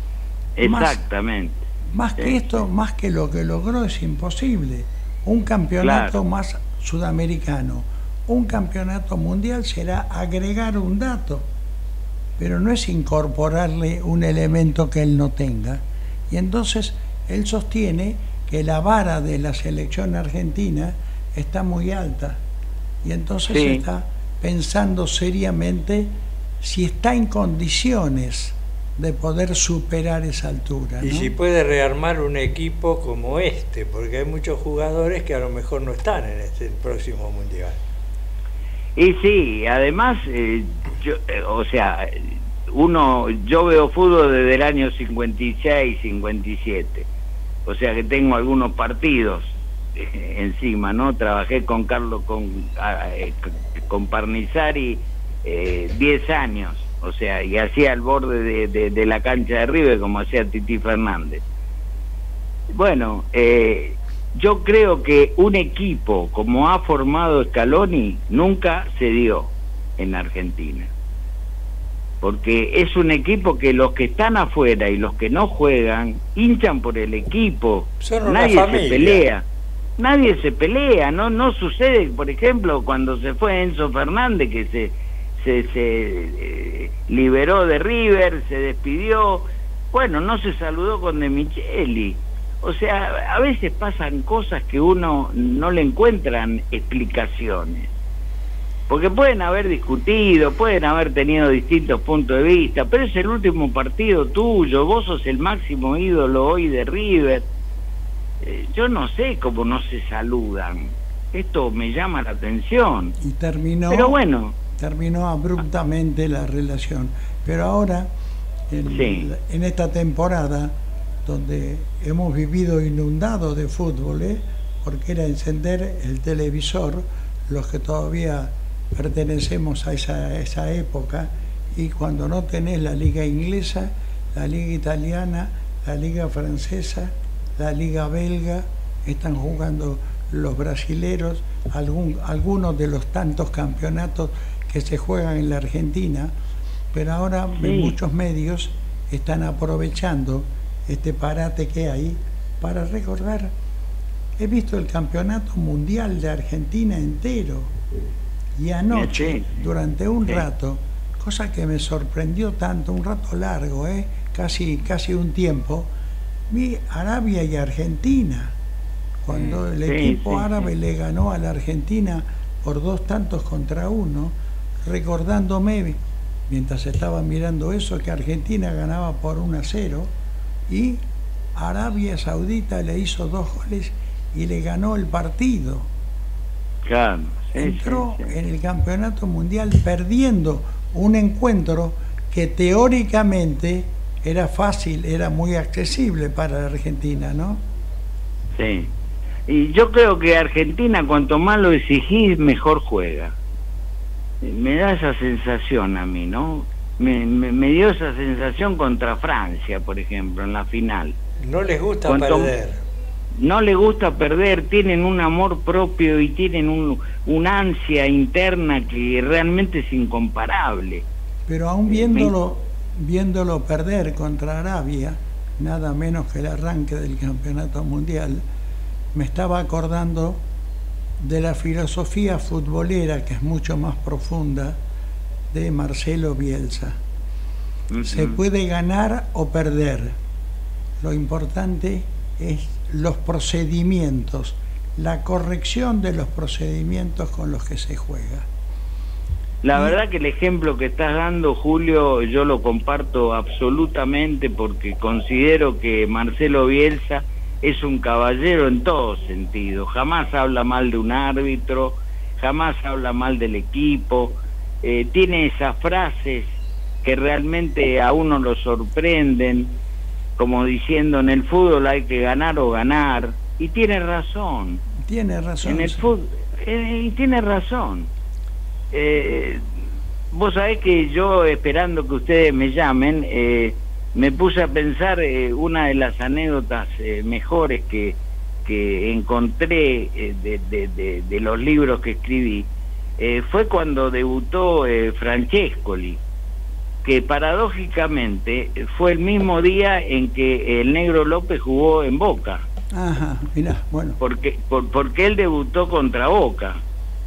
Exactamente. Más que esto, más que lo que logró es imposible. Un campeonato más sudamericano, un campeonato mundial será agregar un dato, pero no es incorporarle un elemento que él no tenga. Y entonces él sostiene que la vara de la selección argentina está muy alta. Y entonces está pensando seriamente si está en condiciones de poder superar esa altura. Y si puede rearmar un equipo como este, porque hay muchos jugadores que a lo mejor no están en este próximo mundial. Y sí, además, eh, yo, eh, o sea, uno, yo veo fútbol desde el año 56, 57, o sea que tengo algunos partidos encima, ¿no? Trabajé con Carlos, con, ah, con Parnizari 10 años o sea, y hacía al borde de, la cancha de River como hacía Titi Fernández. Bueno, eh, yo creo que un equipo como ha formado Scaloni nunca se dio en Argentina. Porque es un equipo que los que están afuera y los que no juegan hinchan por el equipo. Nadie se pelea. Nadie se pelea, no no sucede, por ejemplo, cuando se fue Enzo Fernández que se se, se eh, liberó de River, se despidió, bueno, no se saludó con De Micheli. O sea, a veces pasan cosas que uno no le encuentran explicaciones. Porque pueden haber discutido, pueden haber tenido distintos puntos de vista, pero es el último partido tuyo, vos sos el máximo ídolo hoy de River. Eh, yo no sé cómo no se saludan. Esto me llama la atención. Y terminó, Pero bueno, terminó abruptamente la relación. Pero ahora, en, Sí. en esta temporada, donde hemos vivido inundados de fútbol, ¿eh? porque era encender el televisor, los que todavía pertenecemos a esa, esa época, y cuando no tenés la liga inglesa, la liga italiana, la liga francesa, la liga belga, están jugando los brasileros, algún, algunos de los tantos campeonatos que se juegan en la Argentina, pero ahora Sí. muchos medios están aprovechando este parate que hay para recordar. He visto el campeonato mundial de Argentina entero y anoche, durante un rato, cosa que me sorprendió tanto, un rato largo, ¿eh? casi, casi un tiempo, Arabia y Argentina. Cuando el Sí, equipo sí, árabe sí. le ganó a la Argentina por dos tantos contra uno, recordándome, mientras estaba mirando eso, que Argentina ganaba por 1 a 0 y Arabia Saudita le hizo dos goles y le ganó el partido. claro. Entró en el campeonato mundial perdiendo un encuentro que teóricamente era fácil, era muy accesible para la Argentina, ¿no? Sí. Y yo creo que Argentina, cuanto más lo exigís, mejor juega. Me da esa sensación a mí, ¿no? Me, me- me dio esa sensación contra Francia, por ejemplo, en la final. No les gusta Cuanto- perder. No le gusta perder, tienen un amor propio y tienen un, una ansia interna que realmente es incomparable. Pero aún viéndolo, viéndolo perder contra Arabia, nada menos que el arranque del campeonato mundial, me estaba acordando de la filosofía futbolera, que es mucho más profunda, de Marcelo Bielsa. Se puede ganar o perder. Lo importante es los procedimientos, la corrección de los procedimientos con los que se juega. La verdad que el ejemplo que estás dando, Julio, yo lo comparto absolutamente porque considero que Marcelo Bielsa es un caballero en todo sentido. Jamás habla mal de un árbitro, jamás habla mal del equipo. eh, tiene esas frases que realmente a uno lo sorprenden, como diciendo en el fútbol hay que ganar o ganar. Y tiene razón. Tiene razón. En el sí. fútbol, eh, y tiene razón. Eh, vos sabés que yo, esperando que ustedes me llamen, eh, me puse a pensar eh, una de las anécdotas eh, mejores que, que encontré eh, de, de- de- de los libros que escribí. eh, fue cuando debutó eh, Francescoli, que paradójicamente fue el mismo día en que el negro López jugó en Boca Ajá, mirá, bueno. porque por- porque él debutó contra Boca